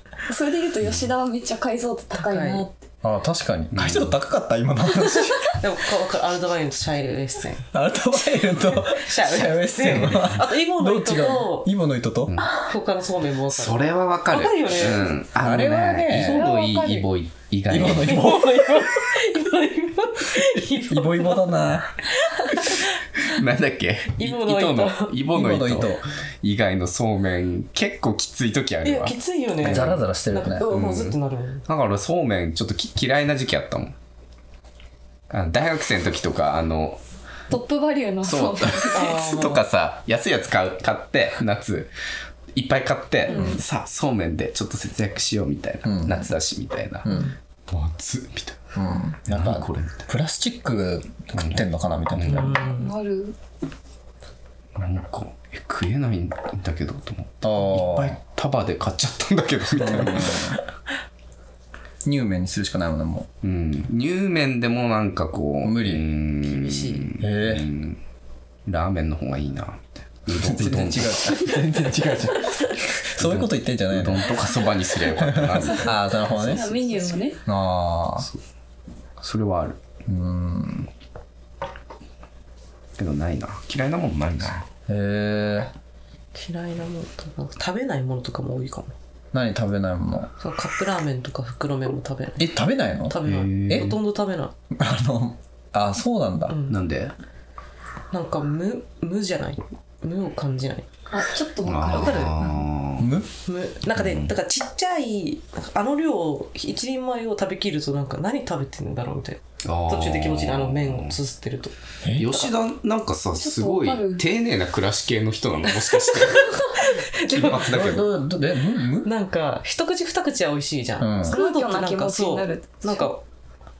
それで言うと吉田はめっちゃ解像度高いなってあ確かに解像度高かった今の話 でもかわかるアルドバインとシャイレッセン。アルトバイル とシャシャウエッセン はあとイボどのう糸違うとイボの糸と、他のそうめんもそれはわかるわかるよねうん、ああれはねイボドそれはわかイるイボイ以外イボのイボイボイボだななんだっけイボの糸糸のイボのイボの糸糸以外のそうめん結構きつい時あいるやわきついよね。ザラザラしてるよねなんかうんもうずっとなるもん。だからそうめんちょっとき嫌いな時期あったもんあ大学生の時とかあのトップバリューのそうーとかさ安いやつ買う買って夏いっぱい買って、さあそうめんでちょっと節約しようみたいな、うん夏だしみたいな、ん夏みたいうんなんかな何これみたいプラスチック食ってんのかなみたいな、あ なるななんかえ食えないんだけどと思っていっあぱい束で買っちゃったんだけどみたいな、乳麺にするしかないもんねもうん、乳麺でもなんかこう無理厳しいうへえラーメンの方がいいなみたいなうどん全うど然違んうじゃん全然違う じゃんそういうこと言ってんじゃないうどのんとかそばにすりゃよかったなみたいなああなるほどねメニューもねあそれはあるあうんけどないな嫌いなもんないなへえ嫌いなものとか食べないものとかも多いかも。何食べないものそうカップラーメンとか袋麺も食べない。え食べないの 食べなへい。ーほとんど食べない。あのあそうなんだ、んなんでなんか無無じゃない無を感じないあちょっとわあかるーむ無なんかで、だからちっちゃいなんかあの量を一人前を食べきるとなんか何食べてんだろうみたいあなー途中で気持ちであの麺をすすってると吉田なんかさすごいちょっとわかる丁寧な暮らし系の人なのもしか して金髪だけどどどえむむなんか一口二口は美味しいじゃうんん、その後って空虚な気持ちになるそうなんか